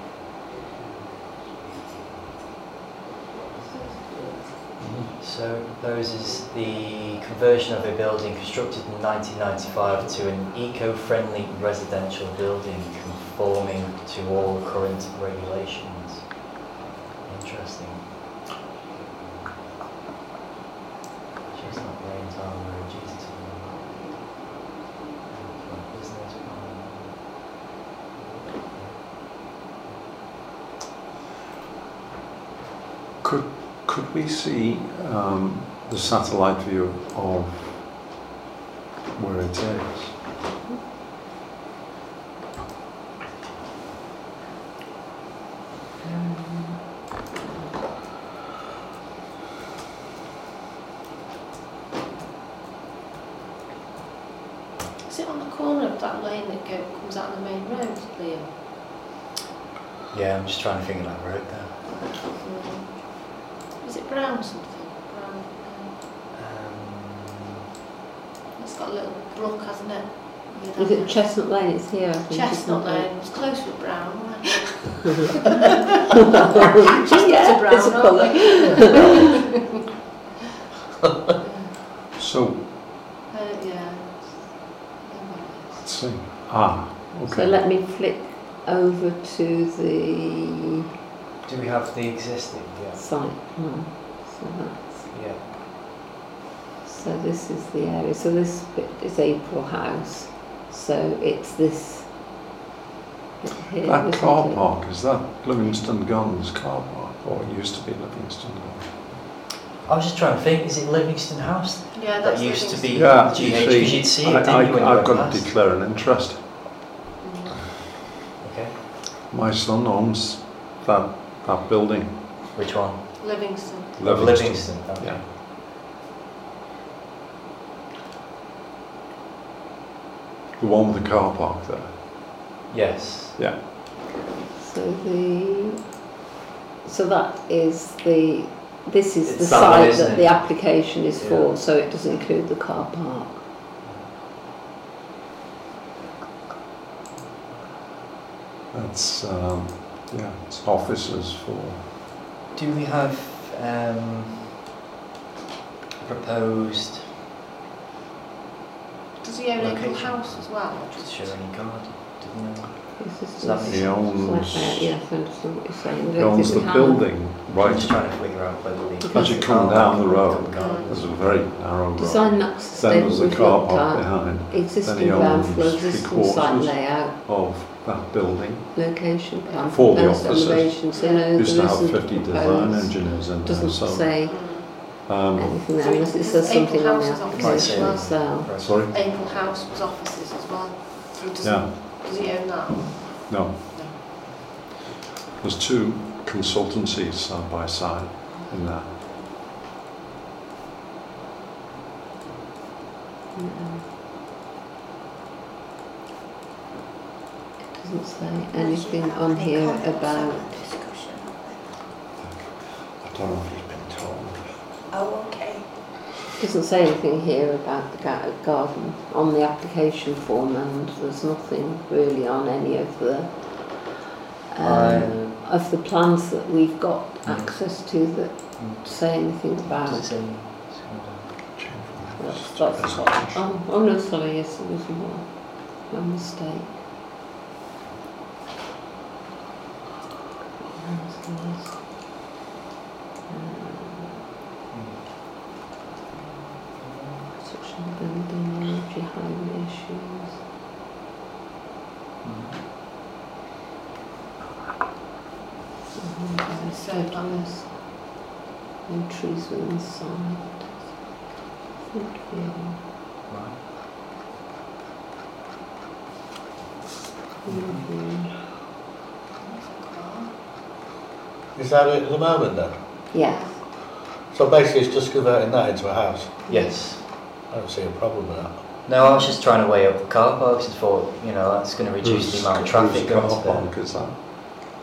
So those is the conversion of a building constructed in 1995 to an eco-friendly residential building conforming to all current regulations. Interesting. Just not rain time where Jesus. is born. Business plan. Could, could we see um, the satellite view of where it is? Is it on the corner of that lane that go, comes out of the main road, Liam? Yeah, I'm just trying to figure that road there. Is it brown something? Brown. um, Um, It's got a little brook, hasn't it? Near Is that it Chestnut Lane? It's here. I think, isn't Chestnut it? Lane. It's close with brown. wasn't it? yeah, brown, it's a aren't colour. So, Uh, yeah. let's see. Ah, So okay. let me flick over to the Do we have the existing? Yeah. site plan. So that's Yeah. so this is the area. So this bit is April House. So it's this. bit here, That isn't car it? park, is that Livingston Gardens car park? Or it used to be Livingston Gardens? I was just trying to think, is it Livingston House? Yeah, That that's used to be Livingston. Yeah, GH, you because see, you'd see I, it, didn't you, when you I, I've went got to past? declare an interest. Mm. Okay, My son owns that, that building. which one? Livingston. Of Livingston, okay. Yeah. The one with the car park there. Yes. So the so that is the this is It's the that one, site isn't that it? the application is Yeah. for. So it does include the car park. That's, um, yeah, it's offices for, Do we have um, proposed Does he own a little Location. house as well? or just- Sherry Garden? Didn't know. This is So that this- means- he like that, owns, he Yes, I understand what you're saying. I don't owns the think we have- building, I'm right? just trying to figure out whether the. As you come down the road, Garden. there's a very narrow road. Design maps Then statement there's a we've car looked park at, behind existing Then he ground owns floor, three existing site quarters. layout, of that building. location plan, For the proposed offices. renovations, so no, there Used to have isn't fifty design proposed. engineers in there, Doesn't so. say Mm. um, anything So there unless it says April something on the House is on application Right. itself. Sorry? April House was offices as well. So does, Yeah, does he own that? no. There's two consultancies side by side in that. It Doesn't say anything on here about, I don't know if you've been told. Oh, okay. doesn't say anything here about the ga- garden on the application form and there's nothing really on any of the um, Uh, of the plans that we've got Mm. access to that say anything about. does it say- That's, that's what, oh, oh no, sorry, yes, it was more, my mistake. Construction building, energy highway issues. Mhm, So, dead um, grass. No trees were inside. Food field. Right. Mhm. Oh. Is that it at the moment then? Yes. So basically it's just converting that into a house. Yes. I don't see a problem with that. No, I was just trying to weigh up the car parks and thought, you know, that's going to reduce the Whose- amount of traffic whose going car to park is that?